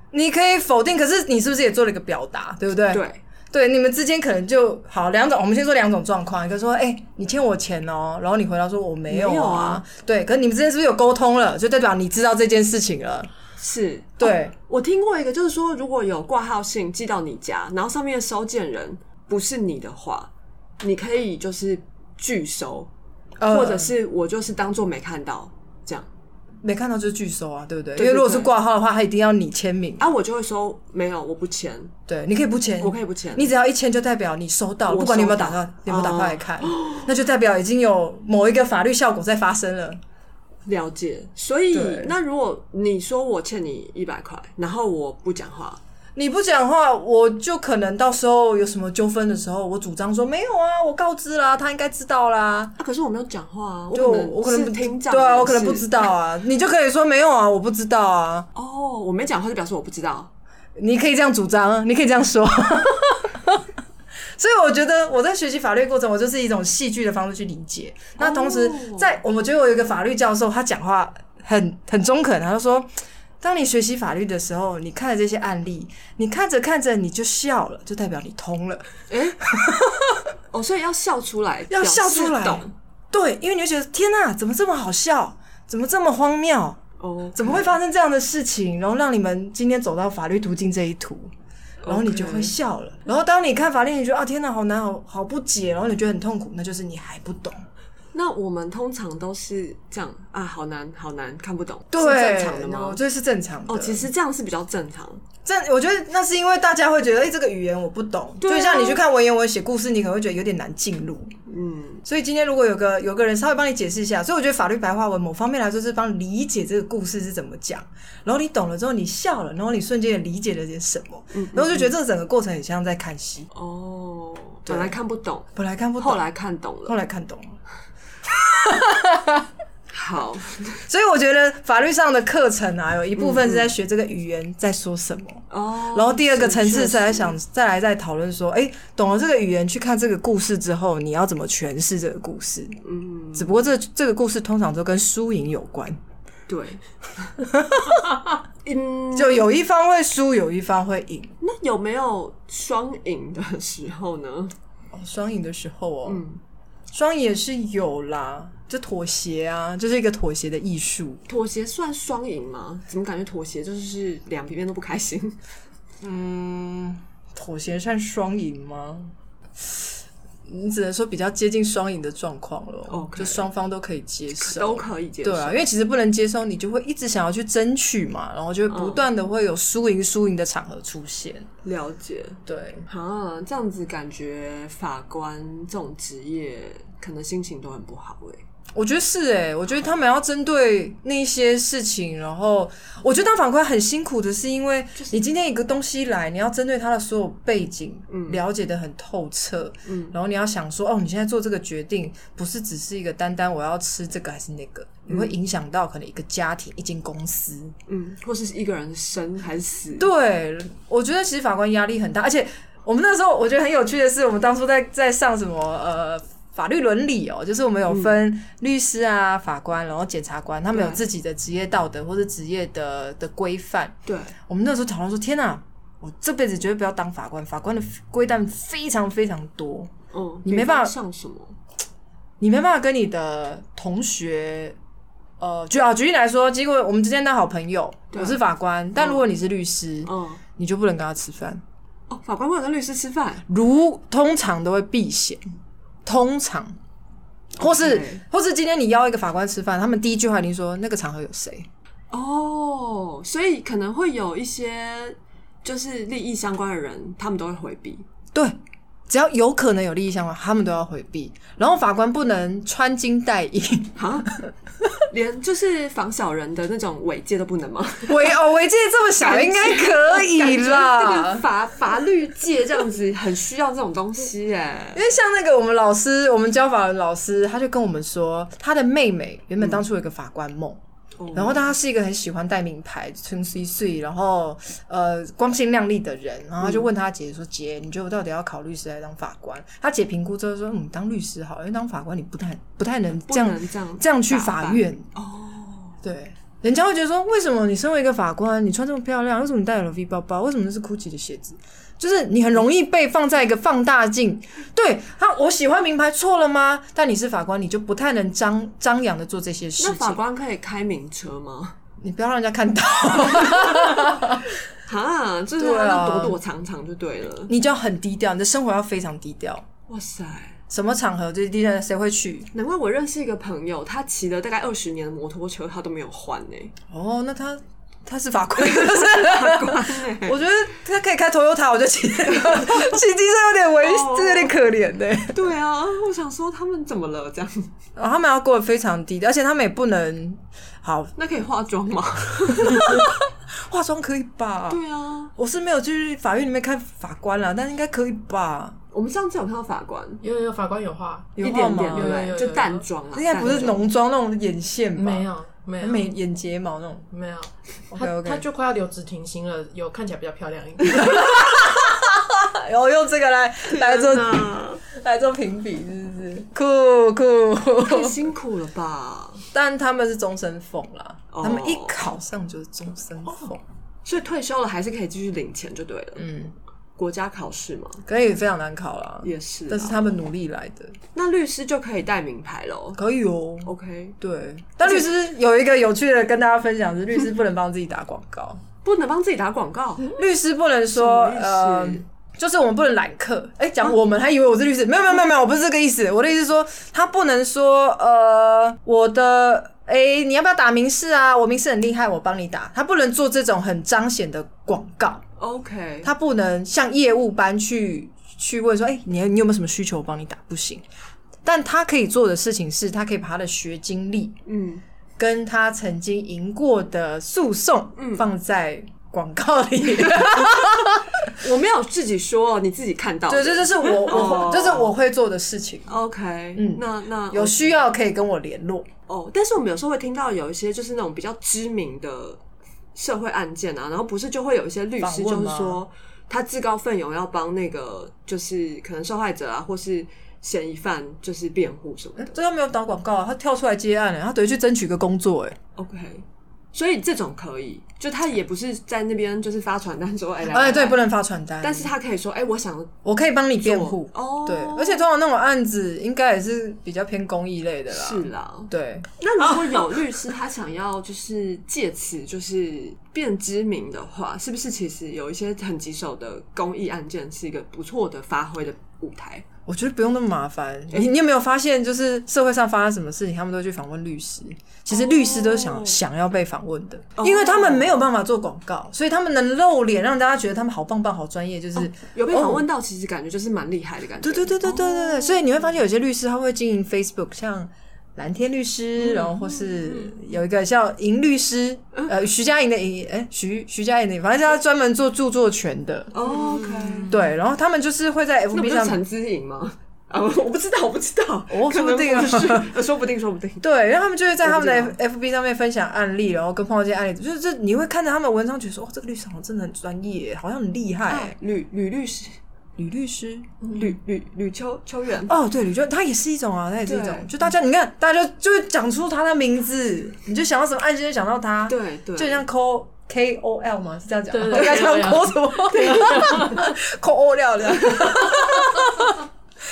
你可以否定，可是你是不是也做了一个表达，对不对？对，对，你们之间可能就好两种，我们先说两种状况，一个说，哎、你欠我钱哦，然后你回答说我没有啊，没有啊对，可是你们之间是不是有沟通了，就代表你知道这件事情了，是。哦对。我听过一个，就是说如果有挂号信寄到你家，然后上面的收件人不是你的话，你可以就是拒收，呃或者是我就是当做没看到这样。没看到就是拒收啊，对不对？对因为如果是对挂号的话，他一定要你签名。啊，我就会说没有，我不签，对，你可以不签，我可以不签。嗯你只要一签就代表你收到，我不管你有没有收打到哦到，你有没有打开来看，那就代表已经有某一个法律效果在发生了。了解，所以对那如果你说我欠你一百块，然后我不讲话，你不讲话，我就可能到时候有什么纠纷的时候，我主张说没有啊，我告知啦，他应该知道啦。啊，可是我没有讲话啊，我就可能我可能是不听障对啊，人我可能不士知道啊，你就可以说没有啊，我不知道啊，哦，我没讲话就表示我不知道。你可以这样主张，你可以这样说。 所以我觉得我在学习法律过程，我就是一种戏剧的方式去理解。那同时哦在，我们觉得我有一个法律教授，他讲话很很中肯，他就说，当你学习法律的时候，你看了这些案例，你看着看着你就笑了，就代表你通了。哦，所以要笑出来，要表笑示出来懂对，因为你会觉得天呐，怎么这么好笑？怎么这么荒谬？哦，怎么会发生这样的事情？然后让你们今天走到法律途径这一途，然后你就会 OK 笑了。然后当你看法律，你觉得啊天呐，好难，好好不解，然后你觉得很痛苦，那就是你还不懂。那我们通常都是这样啊，好难，好难，看不懂，对，是正常的我吗？觉得是正常的。哦，其实这样是比较正常。正，我觉得那是因为大家会觉得，哎、这个语言我不懂。对啊就像你去看文言文写故事，你可能会觉得有点难进入。嗯，所以今天如果有个有个人稍微帮你解释一下，所以我觉得法律白话文某方面来说是帮你理解这个故事是怎么讲，然后你懂了之后你笑了，然后你瞬间也理解了点什么，嗯然后就觉得这个整个过程很像在看戏，哦，本来看不懂，本来看不懂，后来看懂后 了。来看懂了。好，所以我觉得法律上的课程啊，有一部分是在学这个语言在说什么，哦，然后第二个层次确是在实想再来再讨论说，哎、懂了这个语言去看这个故事之后，你要怎么诠释这个故事？嗯，只不过这这个故事通常都跟输赢有关。 对，嗯，就有一方会输，有一方会赢。那有没有双赢的时候呢？哦，双赢的时候哦，嗯，双赢也是有啦，就妥协啊，就是一个妥协的艺术。妥协算双赢吗？怎么感觉妥协就是两边都不开心？嗯，妥协算双赢吗？你只能说比较接近双赢的状况了 OK 就双方都可以接受，都可以接受。对啊，因为其实不能接受，你就会一直想要去争取嘛，然后就会不嗯断的会有输赢输赢的场合出现。了解对，啊，这样子感觉法官这种职业可能心情都很不好哎、我觉得是哎、我觉得他们要针对那些事情，然后我觉得当法官很辛苦的是，因为你今天一个东西来，你要针对他的所有背景，嗯了解的很透彻，嗯然后你要想说，哦，你现在做这个决定，不是只是一个单单我要吃这个还是那个，你会影响到可能一个家庭、一间公司。嗯，或是一个人生还是死？对，我觉得其实法官压力很大，而且我们那时候我觉得很有趣的是，我们当初在在上什么呃法律伦理哦，就是我们有分律师啊、法官，然后检察官，他们有对自己的职业道德或者职业的的规范。对，我们那时候讨论说，天哪、我这辈子绝对不要当法官，法官的规范非常非常多，嗯，你没办法比方像什么？你没办法跟你的同学。呃，举啊，举例来说，结果我们之间当好朋友，对我是法官，但如果你是律师，嗯，你就不能跟他吃饭。哦，法官会有跟律师吃饭，如通常都会避嫌，通常，或是 OK 或是今天你邀一个法官吃饭，他们第一句话一定说那个场合有谁，哦，所以可能会有一些就是利益相关的人，他们都会回避。对，只要有可能有利益相关，他们都要回避。然后法官不能穿金戴银， 啊，连就是防小人的那种违戒都不能吗？围哦围界这 么小应该可以感觉这个啦。法法律界这样子很需要这种东西哎、因为像那个我们老师，我们教法的老师，他就跟我们说，他的妹妹原本当初有一个法官梦，嗯然后他是一个很喜欢戴名牌、穿 C C，然后呃光鲜亮丽的人，然后他就问他姐说：“姐，你觉得我到底要考律师还是当法官？”他姐评估之后说：“嗯，当律师好，因为当法官你不太不太能不 这样能这样这样去打扮法院。哦，”对，人家会觉得说：“为什么你身为一个法官，你穿这么漂亮，为什么你戴 LV 包包，为什么是 GUCCI 的鞋子？”就是你很容易被放在一个放大镜，对他，我喜欢名牌错了吗？但你是法官，你就不太能张张扬的做这些事那情。法官可以开名车吗？ 你不要让人家看到。 啊，就是对啊他就躲躲藏藏就对了。你就要很低调，你的生活要非常低调。哇塞，什么场合最低调？谁会去？难怪我认识一个朋友，他骑了大概二十年的摩托车，他都没有换呢、哦，那他他是法官， 是不是？法官呢、我觉得他可以开 Toyota，我就骑骑机车有点危，哦这有点可怜呢、对啊，我想说他们怎么了这样？哦，他们要过得非常低调，而且他们也不能，好，那可以化妆吗？ 化妆可以吧？对啊，我是没有去法院里面看法官啦，但应该可以吧？我们上次有看到法官有有有法官有话，有一化点吗点，对不有有有对？有就淡妆啊，应该不是淡妆浓妆那种眼线吧？没，有没有眉眼睫毛那种。没有，他 OK 他 OK，就快要留直挺心了，有看起来比较漂亮一 点。然后哎用这个来来做天哪来做评比，是不是？酷酷。太辛苦了吧？但他们是终身俸啦，哦他们一考上就是终身俸。所以退休了还是可以继续领钱就对了。嗯，国家考试嘛，可以非常难考啦，也是啊。但是他们努力来的，那律师就可以带名牌喽。可以哦。 OK，对，但律师有一个有趣的跟大家分享 是，律师不能帮自己打广告，不能帮自己打广告，律师不能说什么意思啊呃。就是我们不能揽客，哎、讲我们还以为我是律师，没有没有没有没有，我不是这个意思。我的意思是说，他不能说呃，我的哎、你要不要打民事啊？我民事很厉害，我帮你打。他不能做这种很彰显的广告， OK，他不能像业务般去去问说，哎、你你有没有什么需求，我帮你打，不行。但他可以做的事情是，他可以把他的学经历嗯，跟他曾经赢过的诉讼嗯放在广告里。我没有自己说，你自己看到的。 对，这就是我哦我这是我会做的事情。 OK，嗯那那有需要可以跟我联络。哦，但是我们有时候会听到有一些就是那种比较知名的社会案件啊，然后不是就会有一些律师访问就吗是说他自告奋勇要帮那个就是可能受害者啊，或是嫌疑犯就是辩护什么的。嗯这又没有打广告、啊，他跳出来接案了、他等于去争取个工作、欸， OK，所以这种可以，就他也不是在那边就是发传单说哎，来哎，对，不，来来能发传单，但是他可以说哎，我想我可以帮你辩护。哦，对，而且通常那种案子应该也是比较偏公益类的啦。是，啦，对，那如果有律师他想要就是借此就是变知名的话，是不是其实有一些很棘手的公益案件是一个不错的发挥的舞台？我觉得不用那么麻烦。哎你你有没有发现，就是社会上发生什么事情，他们都会去访问律师。其实律师都是想、哦想要被访问的哦，因为他们没有办法做广告，所以他们能露脸，让大家觉得他们好棒棒、好专业，就是、有被访问到，其实感觉就是蛮厉害的感觉。对对对对对对对，哦所以你会发现有些律师他会经营 Facebook，像蓝天律嗯师，然后或是有一个叫银律师，呃，徐佳莹的银，哎，徐徐佳莹的，反正他专门做著作权的，哦 OK，对，然后他们就是会在那不 FB 是上。陈之颖吗？啊，我我不知道，我不知道，哦可说能不定啊不是，呃说不定，说不定。对，然后他们就会在他们的我不 F F B 上面分享案例，然后跟碰到这些案例，就是这你会看着他们的文章，觉得说，哦，这个律师好像真的很专业，好像很厉哦害。哎吕吕律师，女律师，吕吕吕秋秋远，哦，对，你就他也是一种啊，他也是一种对，就大家你看，大家就就会讲出他的名字，你就想到什么案件就想到他，对对，就很像 call K O L 嘛，是这样讲吗，对对我对感觉 call 什么 call O 料的，